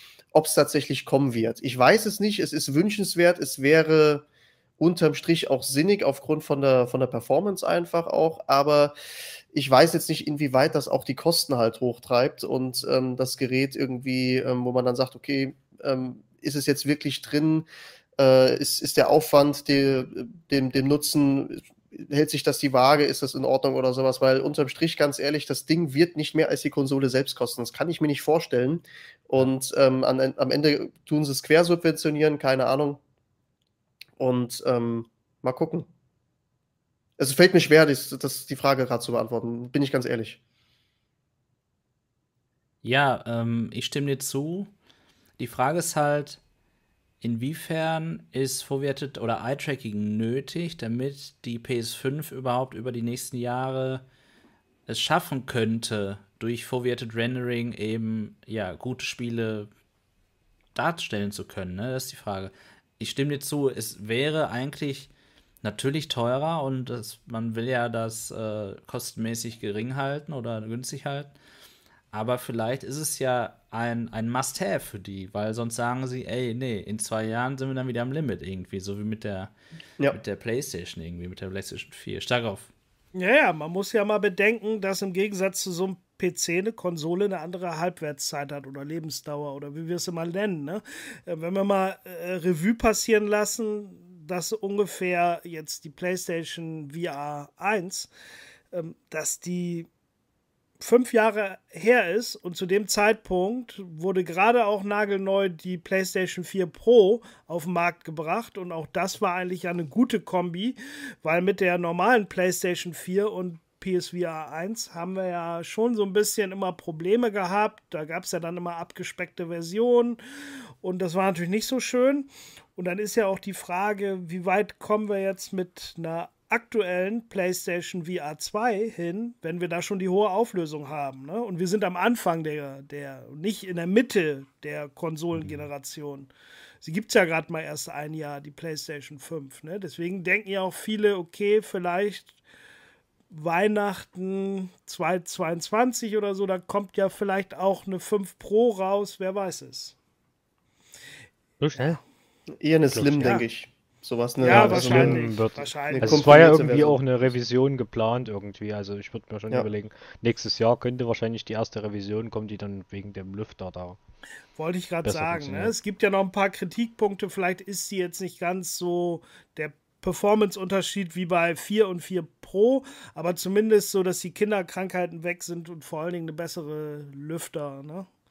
ob es tatsächlich kommen wird. Ich weiß es nicht, es ist wünschenswert, es wäre unterm Strich auch sinnig aufgrund von der, von der Performance einfach auch, aber ich weiß jetzt nicht, inwieweit das auch die Kosten halt hochtreibt und ähm, das Gerät irgendwie, ähm, wo man dann sagt, okay, ähm, ist es jetzt wirklich drin? Äh, ist, ist der Aufwand, die, dem, dem Nutzen hält sich das die Waage, ist das in Ordnung oder sowas, weil unterm Strich, ganz ehrlich, das Ding wird nicht mehr als die Konsole selbst kosten. Das kann ich mir nicht vorstellen. Und ähm, an, am Ende tun sie es quersubventionieren, keine Ahnung. Und ähm, mal gucken. Es fällt mir schwer, das, das die Frage gerade zu beantworten, bin ich ganz ehrlich. Ja, ähm, ich stimme dir zu. Die Frage ist halt, Inwiefern ist Foveated oder Eye-Tracking nötig, damit die PS5 überhaupt über die nächsten Jahre es schaffen könnte, durch Foveated Rendering eben ja gute Spiele darstellen zu können? Ne? Das ist die Frage. Ich stimme dir zu, es wäre eigentlich natürlich teurer und das, man will ja das äh, kostenmäßig gering halten oder günstig halten. Aber vielleicht ist es ja ein, ein Must-Have für die, weil sonst sagen sie, ey, nee, in zwei Jahren sind wir dann wieder am Limit irgendwie, so wie mit der, ja. mit der PlayStation irgendwie, mit der PlayStation 4. Stark auf. Ja, ja, man muss ja mal bedenken, dass im Gegensatz zu so einem PC eine Konsole eine andere Halbwertszeit hat oder Lebensdauer oder wie wir es immer nennen. Ne? Äh, wenn wir mal äh, Revue passieren lassen, dass ungefähr jetzt die PlayStation VR 1, ähm, dass die fünf Jahre her ist und zu dem Zeitpunkt wurde gerade auch nagelneu die PlayStation 4 Pro auf den Markt gebracht und auch das war eigentlich eine gute Kombi, weil mit der normalen PlayStation 4 und PSVR 1 haben wir ja schon so ein bisschen immer Probleme gehabt. Da gab es ja dann immer abgespeckte Versionen und das war natürlich nicht so schön. Und dann ist ja auch die Frage, wie weit kommen wir jetzt mit einer aktuellen PlayStation VR 2 hin, wenn wir da schon die hohe Auflösung haben. Ne? Und wir sind am Anfang der, der, nicht in der Mitte der Konsolengeneration. Sie gibt es ja gerade mal erst ein Jahr, die PlayStation 5. Ne? Deswegen denken ja auch viele, okay, vielleicht Weihnachten 2022 oder so, da kommt ja vielleicht auch eine 5 Pro raus, wer weiß es. So schnell? Eher eine Slim, denke ich. Sowas eine, ja, also wahrscheinlich. Wird, wahrscheinlich. Also es war ja irgendwie auch eine Revision geplant irgendwie. Also ich würde mir schon ja. überlegen, nächstes Jahr könnte wahrscheinlich die erste Revision kommen, die dann wegen dem Lüfter da. Wollte ich gerade sagen. Ne? Es gibt ja noch ein paar Kritikpunkte. Vielleicht ist sie jetzt nicht ganz so der Performance-Unterschied wie bei 4 und 4 Pro, aber zumindest so, dass die Kinderkrankheiten weg sind und vor allen Dingen eine bessere Lüfter. Ne?